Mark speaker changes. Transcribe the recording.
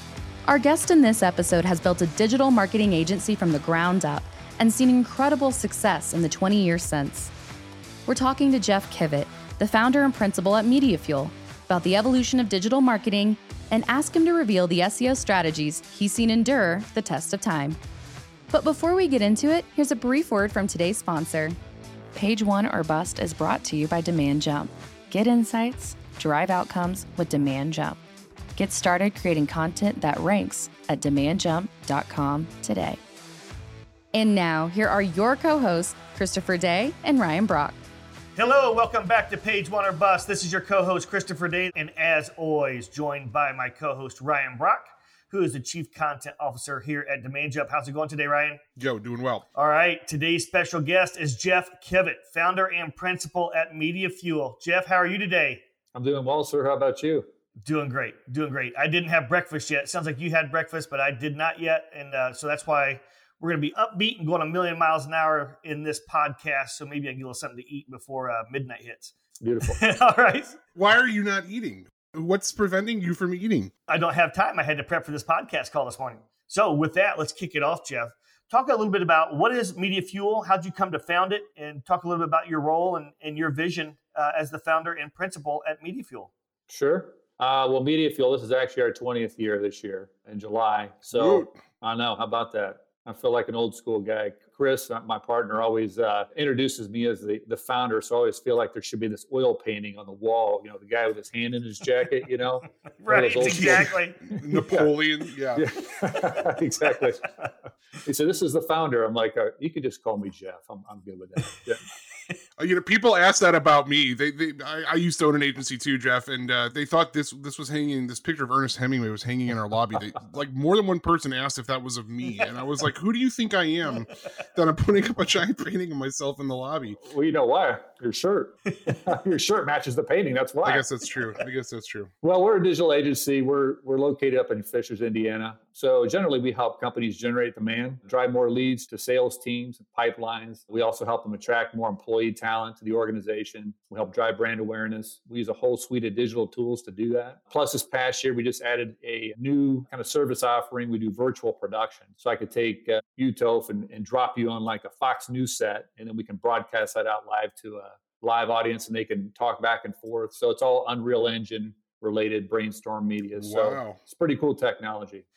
Speaker 1: Our guest in this episode has built a digital marketing agency from the ground up and seen incredible success in the 20 years since. We're talking to Jeff Kivett, the founder and principal at MediaFuel, about the evolution of digital marketing and ask him to reveal the SEO strategies he's seen endure the test of time. But before we get into it, here's a brief word from today's sponsor. Page One or Bust is brought to you by Demand Jump. Get insights, drive outcomes with Demand Jump. Get started creating content that ranks at demandjump.com today. And now, here are your co hosts, Christopher Day and Ryan Brock.
Speaker 2: Hello, welcome back to Page One or Bust. This is your co host, Christopher Day, and as always, joined by my co host, Ryan Brock, who is the Chief Content Officer here at Demand Jump. How's it going today, Ryan?
Speaker 3: Joe, doing well.
Speaker 2: All right, today's special guest is Jeff Kivett, founder and principal at Media Fuel. Jeff, how are you today?
Speaker 4: I'm doing well, sir. How about you?
Speaker 2: Doing great, doing great. I didn't have breakfast yet. Sounds like you had breakfast, but I did not yet, and uh, so that's why we're going to be upbeat and going a million miles an hour in this podcast. So maybe I can get a little something to eat before uh, midnight hits.
Speaker 4: Beautiful.
Speaker 2: All right.
Speaker 3: Why are you not eating? What's preventing you from eating?
Speaker 2: I don't have time. I had to prep for this podcast call this morning. So with that, let's kick it off, Jeff. Talk a little bit about what is MediaFuel? How'd you come to found it? And talk a little bit about your role and, and your vision uh, as the founder and principal at MediaFuel.
Speaker 4: Sure. Uh, well, MediaFuel, this is actually our 20th year this year in July. So
Speaker 3: Ooh.
Speaker 4: I know. How about that? I feel like an old school guy. Chris, uh, my partner, always uh, introduces me as the, the founder. So I always feel like there should be this oil painting on the wall, you know, the guy with his hand in his jacket, you know?
Speaker 2: right, exactly.
Speaker 3: Napoleon, yeah.
Speaker 4: yeah. exactly. He said, This is the founder. I'm like, uh, You can just call me Jeff. I'm, I'm good with that. Yeah.
Speaker 3: You know, people ask that about me. They, they, I, I used to own an agency too, Jeff, and uh, they thought this, this was hanging. This picture of Ernest Hemingway was hanging in our lobby. They, like more than one person asked if that was of me, and I was like, "Who do you think I am that I'm putting up a giant painting of myself in the lobby?"
Speaker 4: Well, you know why? Your shirt. Your shirt matches the painting. That's why.
Speaker 3: I guess that's true. I guess that's true.
Speaker 4: Well, we're a digital agency. We're we're located up in Fishers, Indiana. So generally, we help companies generate demand, drive more leads to sales teams, and pipelines. We also help them attract more employee talent to the organization. We help drive brand awareness. We use a whole suite of digital tools to do that. Plus, this past year, we just added a new kind of service offering. We do virtual production. So I could take uh, you, Toph, and, and drop you on like a Fox News set, and then we can broadcast that out live to a live audience and they can talk back and forth. So it's all Unreal Engine related brainstorm media. So
Speaker 3: Wow.
Speaker 4: it's pretty cool technology.